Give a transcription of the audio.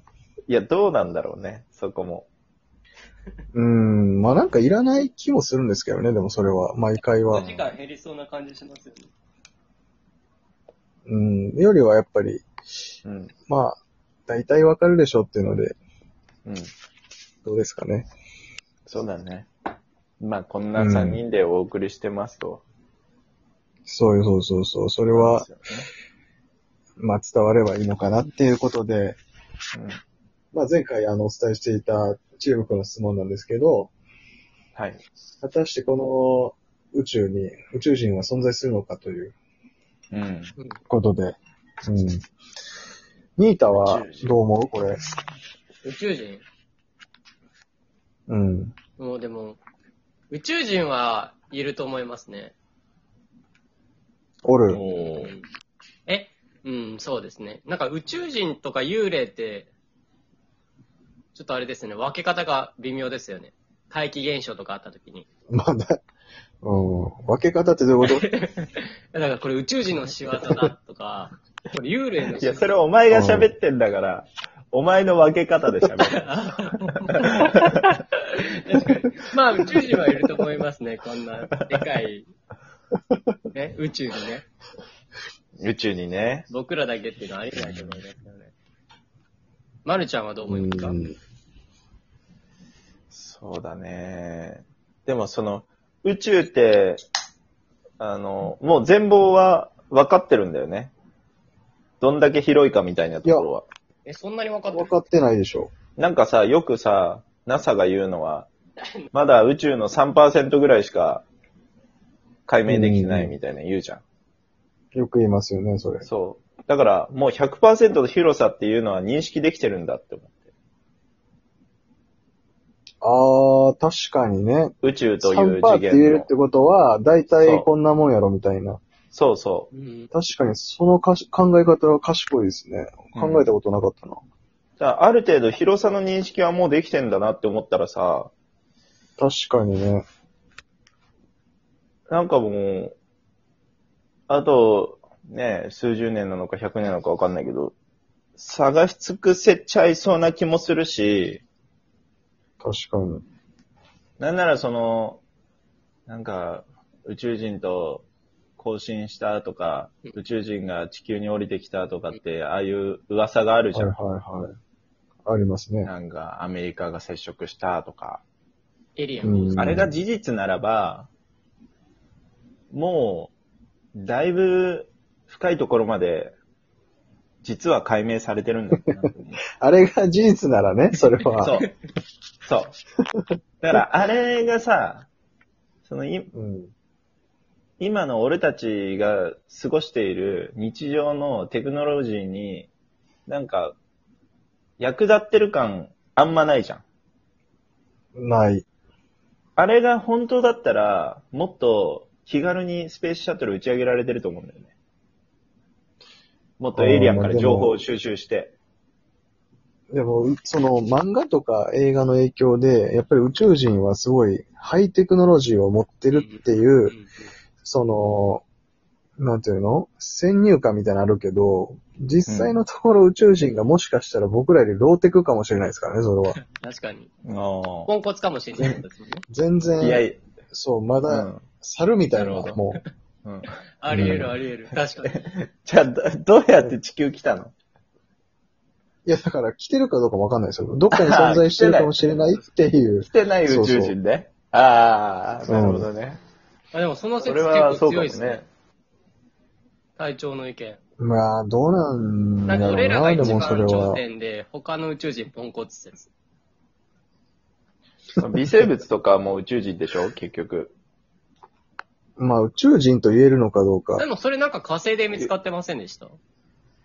いや、どうなんだろうね。そこも。うん、まあなんかいらない気もするんですけどね、でもそれは、毎回おは。時間減りそうな感じしますよね。うん、よりはやっぱり、うん。まあ、大体わかるでしょうっていうので、うん。どうですかね。そうだね。まあ、こんな3人でお送りしてますと。そういう、そうそうそう。それは、まあ、伝わればいいのかなっていうことで、うん。まあ、前回あの、お伝えしていたチーム君の質問なんですけど、はい。果たしてこの宇宙に、宇宙人は存在するのかといううん。ことで、うん。ニータは宇宙人どう思うこれ。宇宙人うん。もうでも、宇宙人はいると思いますね。おる。おーえ、うん、そうですね。なんか宇宙人とか幽霊って、ちょっとあれですよね、分け方が微妙ですよね。怪奇現象とかあった時に。まあだ、うん。分け方ってどういうことだからこれ宇宙人の仕業だとか、これ幽霊のい仕業や、それお前が喋ってんだから、お前の分け方で喋る。まあ宇宙人はいると思いますね、こんなでかい、ね、宇宙にね。宇宙にね。僕らだけっていうのはありえないと思いますよね。まるちゃんはどう思いますかうんそうだね。でもその、宇宙って、あの、もう全貌は分かってるんだよね。どんだけ広いかみたいなところは。え、そんなに分かって分るかってないでしょ。なんかさ、よくさ、NASA が言うのは、まだ宇宙の3%ぐらいしか解明できてないみたいな言うじゃん。よく言いますよね、それ。そう。だから、もう100%の広さっていうのは認識できてるんだって思う。ああ、確かにね。宇宙という3%パー次って言え元るのっ。てことは、大そう体こんなもんやろみたいな。そうそうん。確かにそのかし考え方は賢いですね。うん考えたことなかったな。う。だからある程度広さの認識はもうできてんだなって思ったらさ、確かにね。なんかもう、あと、ね、数十年なのか100年なのかわかんないけど、探し尽くせちゃいそうな気もするし、確かに。なんならその、なんか、宇宙人と交信したとかうん、宇宙人が地球に降りてきたとかって、ああいう噂があるじはいゃはん。いはい。ありますね。なんか、アメリカが接触したとか。エリアうんあれが事実ならば、もう、だいぶ深いところまで、実は解明されてるんだろうなっ てねあれが事実な らね、それは。そう。そう。だから、あれがさ、その、いうん。今の俺たちが過ごしている日常のテクノロジーに、なんか、役立ってる感あんまないじゃん。ない。あれが本当だったら、もっと気軽にスペースシャトル打ち上げられてると思うんだよね。もっとエイリアンから情報を収集して。でも、うその漫画とか映画の影響で、やっぱり宇宙人はすごいハイテクノロジーを持ってるっていう、その、なんていうの先入観みたいなのあるけど、実際のところ宇宙人がもしかしたら僕らよりローテクかもしれないですからね、それは。確かに。あポンコツかもしれないですもんね。全あ然、いやいそう、まや、だ、猿みたいな、なるほどもう、うん。うんあり得る、あり得る。確かに。じゃあ、どどうやって地球来たのいや、だから来てるかどうかわかんないですよ。どっかに存在してるかもしれないっていう来。てない宇宙人でああ、なるほどね。あでもそのそ説れ結は構そうか強もいですね。ね。隊長の意見。まあ、どうなんだなんかろう俺らがな、で一も番それ頂は。点で、他の宇宙人ポンコツ説。微生物とかも宇宙人でしょ結局。まあ、宇宙人と言えるのかどうかで。もそれなんか火星で見つかってませんでした